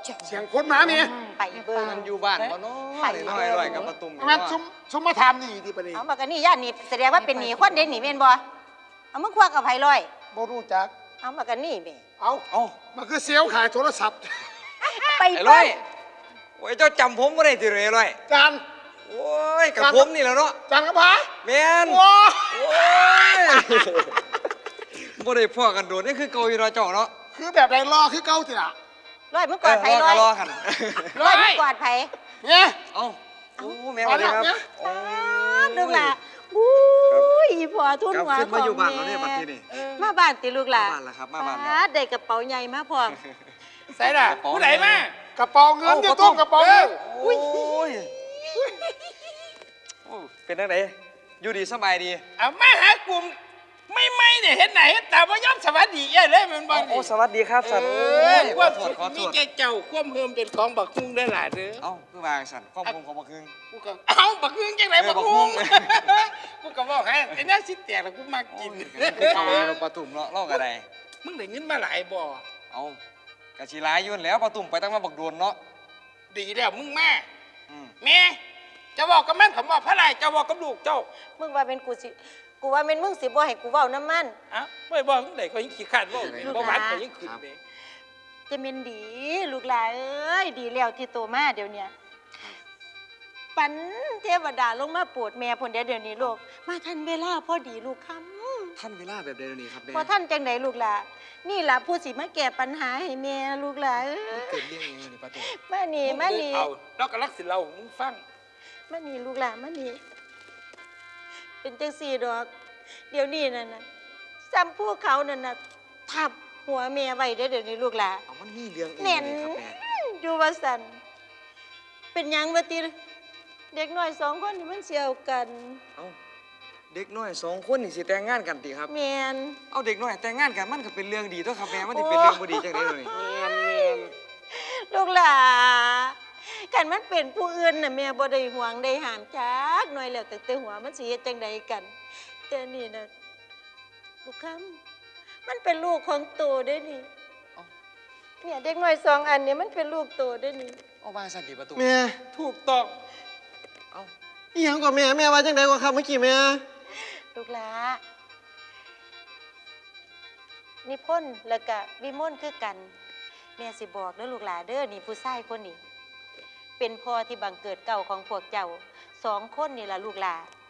เสียงคนหมาเมียไปเบิ่งมันอยู่บ้านบ่เนาะนี่น้อยร่อยกับประตุ่มนี่มันเนาะซุมซุมมาทำนี่ที่ประเดี๋ยเอามากันนี่ย่านนี่แสดงว่าเป็นหนีคนเด่นหนีแม่นบ่เอามึงควักกับไผลอยบ่รู้จักเอามากันนี่แม่เอาเอ้ามันคือเซลล์ขายโทรศัพท์ ไปไอ้เบิ่ร้องยโอ้ยเจ้าจำผมบ่ได้ติเลยร้อยจานโอ้ยกับผมนี่แหละเนาะจานกระพาแม่นว้าโอ้ยบ่ได้พ่อกันโดดนี่คือเกาอยู่เนาะเจ้าเนาะคือแบบไรรอคือเก่าจิล่ะลอยมึงกอดไผลอยรอกันลอยมึงกอดไผเนี่ยเอ้าโอ้แม่สวัสดีครับเอาล่ะโอ้ยลูกหล่ะอุ้ยพ่อทุนกลับหัวขึ้นขมาองอยู่บ้านแม่แล้วเนี่ยบัดนี้นี่มาบ้านติลูกหล่ะมาบ้านแล้วครับมาบ้านแล้วป๊ได้กระเป๋าใหญ่มาพร้อม ใส่ละผู้ใดมากระเป๋าเงินที่ตู้กระเป๋าเงินโอ้ยโอ้เป็นจังไดอยู่ดีสบายดีเอามาหากลุ่มไม่ไม่เนี่ยเห็นไหนเห็นตาว่ายอมสวัสดีเอ้ยเลยมันบ้าโอ้สวัสดีครับสัตว์เอโอ้อยความขอสุขโทษขอโทมีษแก่เจ้าความเพิ่มเป็นของบักฮุงได้หลายเด้อเอ้าคือวางสัตว์ข้อมูลของบักฮึงกูก็เอ้าบักฮุงจังไหนเออบักบักฮุฮุงงกูก็บอกให้ไอ้น่าสิแตกแล้วกูมากินคือเอาเราปลาตุ่มเนาะเล่ากระไดมึงได้เงินมาหลายบ่เอา กะชีร้ายอยุ่นนแหล้วปลาตุ่มไปตั้งมาบักโดนเนาะดีแล้วมึงมาอืมแม่จะบอกกับแม่นผมบอกพระไรจะบอกกับลูกเจ้ามึงว่าเป็นกูสิ กูว่าเป็นมึงสิบ่ให้กูเว้าน้ำมัน อะไม่บอกมึงไหนเขายังขี้ขาดบอกเลยลูกบ่หวานหลานเขายังขึ้นเลยจะเป็นดี ลูกหลานเอ้ยดีแล้วที่โตมาเดี๋ยวเนี้ยปันเทวดาลงมาโปรดแม่ผลเดี๋ยวเดี๋ยวนี้ลูกมาทันเวลาพอดีลูกคำ ท่านเวลาแบบใดเดี๋ยวนี้ครับแม่พอท่านจังไหนลูกล่ะนี่ล่ะผู้สิมาแก้ปัญหาให้แม่ลูกล่ะเอ้ยเกิดเรื่องยังไงนี่ประตูมานี่มานี่เอาเราก็รักสิเรามึงฟังมานี่ลูกล่ะมานี่เป็นจังสี่ดอก เดี๋ยวนี้นั่นน่ะซ้ำผู้เขานั่นน่ะทับหัวแม่ไว้เด้อเดี๋ยวนี้ลูกล่ะเอามันมีเรื่องอีกแน่นเลยครับแม่อยู่ว่าสันเป็นหยังมาติเด็กน้อยสองคนนี่มันเสียวกัน เอา เด็กน้อยสองคนนี่สิแต่งงานกันติครับแมนเอาเด็กน้อยแต่งงานกันมันก็เป็นเรื่องดีตัวครับแม่มันจะเป็นเรื่องบ่ดีจังได๋เลยลูกหลากันมันเป็นผู้อื่นน่ะแม่บ่ได้ห่วงได้ห้ามจักหน่อยแล้วแต่แต่หัวมันสิเฮ็ดจังใดกัน แต่นี่น่ะลูกคำมันเป็นลูกของโตเด้อนี่เนี่ยเด็กน้อยสองอันเนี่ยมันเป็นลูกโตเด้อนี่ เอาวางสั่นติประตู แม่ถูกต้อง เอาอีหยังกว่าแม่แม่ว่าจังไดกว่าครับเมื่อกี้แม่ ลูกหลานิพนธ์แล้วก็วิมลคือกัน แม่สิบอกเด้อลูกหลาเด้อนี่ผู้ชายคนนี้ เป็นพ่อที่บังเกิดเก่าของพวกเจ้าสองคนนี่ล่ะลูกหลา